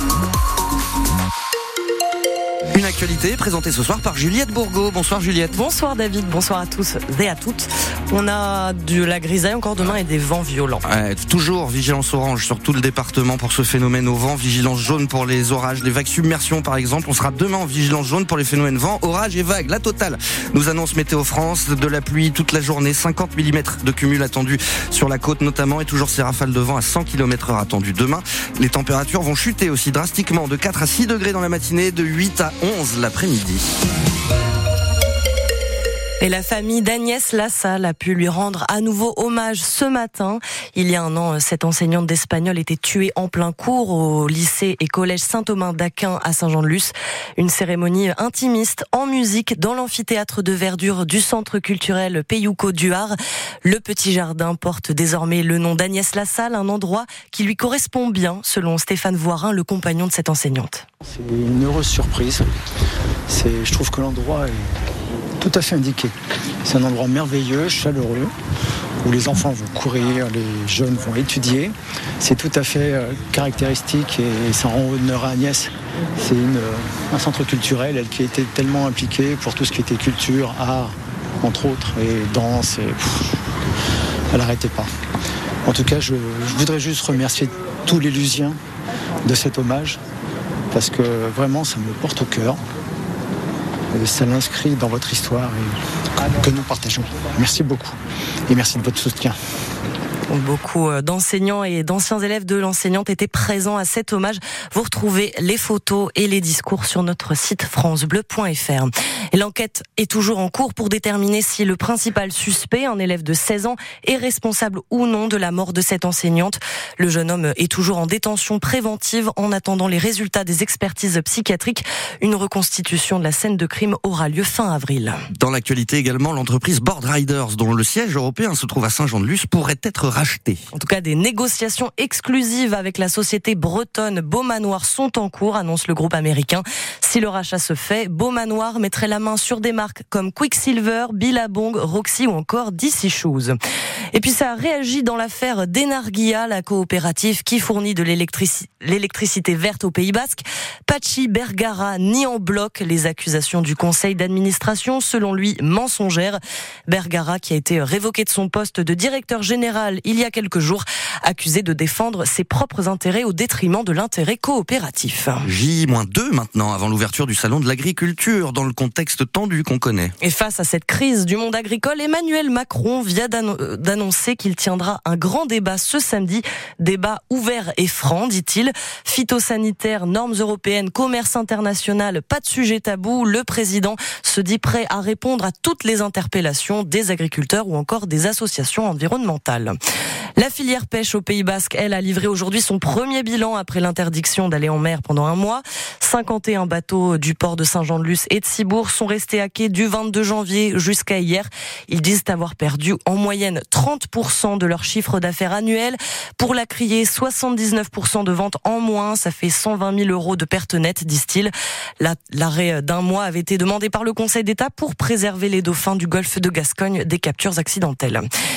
Actualité présentée ce soir par Juliette Bourgo. Bonsoir Juliette. Bonsoir David, bonsoir à tous et à toutes. On a de la grisaille encore demain et des vents violents. toujours vigilance orange sur tout le département pour ce phénomène au vent, vigilance jaune pour les orages, les vagues submersions par exemple. On sera demain en vigilance jaune pour les phénomènes vent, orage et vagues. La totale nous annonce Météo France de la pluie toute la journée, 50 mm de cumul attendu sur la côte notamment et toujours ces rafales de vent à 100 km heure attendues demain. Les températures vont chuter aussi drastiquement de 4 à 6 degrés dans la matinée, de 8 à 11 l'après-midi. Et la famille d'Agnès Lassalle a pu lui rendre à nouveau hommage ce matin. Il y a un an, cette enseignante d'espagnol était tuée en plein cours au lycée et collège Saint-Thomas d'Aquin à Saint-Jean-de-Luz. Une cérémonie intimiste en musique dans l'amphithéâtre de verdure du centre culturel Peyouco Duard. Le petit jardin porte désormais le nom d'Agnès Lassalle, un endroit qui lui correspond bien, selon Stéphane Voirin, le compagnon de cette enseignante. C'est une heureuse surprise. Je trouve que l'endroit est tout à fait indiqué. C'est un endroit merveilleux, chaleureux, où les enfants vont courir, les jeunes vont étudier. C'est tout à fait euh, caractéristique et ça rend honneur à Agnès. C'est euh, un centre culturel, elle qui était tellement impliquée pour tout ce qui était culture, art, entre autres, et danse. Elle n'arrêtait pas. En tout cas, je, je voudrais juste remercier tous les Lusiens de cet hommage, parce que vraiment, ça me porte au cœur. Ça l'inscrit dans votre histoire que nous partageons. Merci beaucoup et merci de votre soutien. Beaucoup euh, d'enseignants et d'anciens élèves de l'enseignante étaient présents à cet hommage. Vous retrouvez les photos et les discours sur notre site francebleu.fr. L'enquête est toujours en cours pour déterminer si le principal suspect, un élève de 16 ans, est responsable ou non de la mort de cette enseignante. Le jeune homme est toujours en détention préventive en attendant les résultats des expertises psychiatriques. Une reconstitution de la scène de crime aura lieu fin avril. Dans l'actualité également, l'entreprise Board Riders, dont le siège européen se trouve à Saint-Jean-de-Luz, pourrait être en tout cas, des négociations exclusives avec la société bretonne Beaumanoir sont en cours, annonce le groupe américain. Si le rachat se fait, Beaumanoir mettrait la main sur des marques comme Quicksilver, Billabong, Roxy ou encore DC Shoes. Et puis ça a réagi dans l'affaire d'Enarguia, la coopérative qui fournit de l'électricité verte au Pays Basque. Pachi Bergara nie en bloc les accusations du conseil d'administration, selon lui mensongères. Bergara, qui a été révoqué de son poste de directeur général il y a quelques jours, accusé de défendre ses propres intérêts au détriment de l'intérêt coopératif. J-2 maintenant, avant l'ouverture du salon de l'agriculture, dans le contexte tendu qu'on connaît. Et face à cette crise du monde agricole, Emmanuel Macron vient d'annoncer qu'il tiendra un grand débat ce samedi. Débat ouvert et franc, dit-il. Phytosanitaire, normes européennes, commerce international, pas de sujet tabou. Le président se dit prêt à répondre à toutes les interpellations des agriculteurs ou encore des associations environnementales. La filière pêche au Pays Basque, elle, a livré aujourd'hui son premier bilan après l'interdiction d'aller en mer pendant un mois. 51 bateaux du port de Saint-Jean-de-Luz et de Cibourg sont restés à quai du 22 janvier jusqu'à hier. Ils disent avoir perdu en moyenne 30% de leur chiffre d'affaires annuel. Pour la crier, 79% de ventes en moins, ça fait 120 000 euros de pertes nettes, disent-ils. L'arrêt d'un mois avait été demandé par le Conseil d'État pour préserver les dauphins du golfe de Gascogne des captures accidentelles.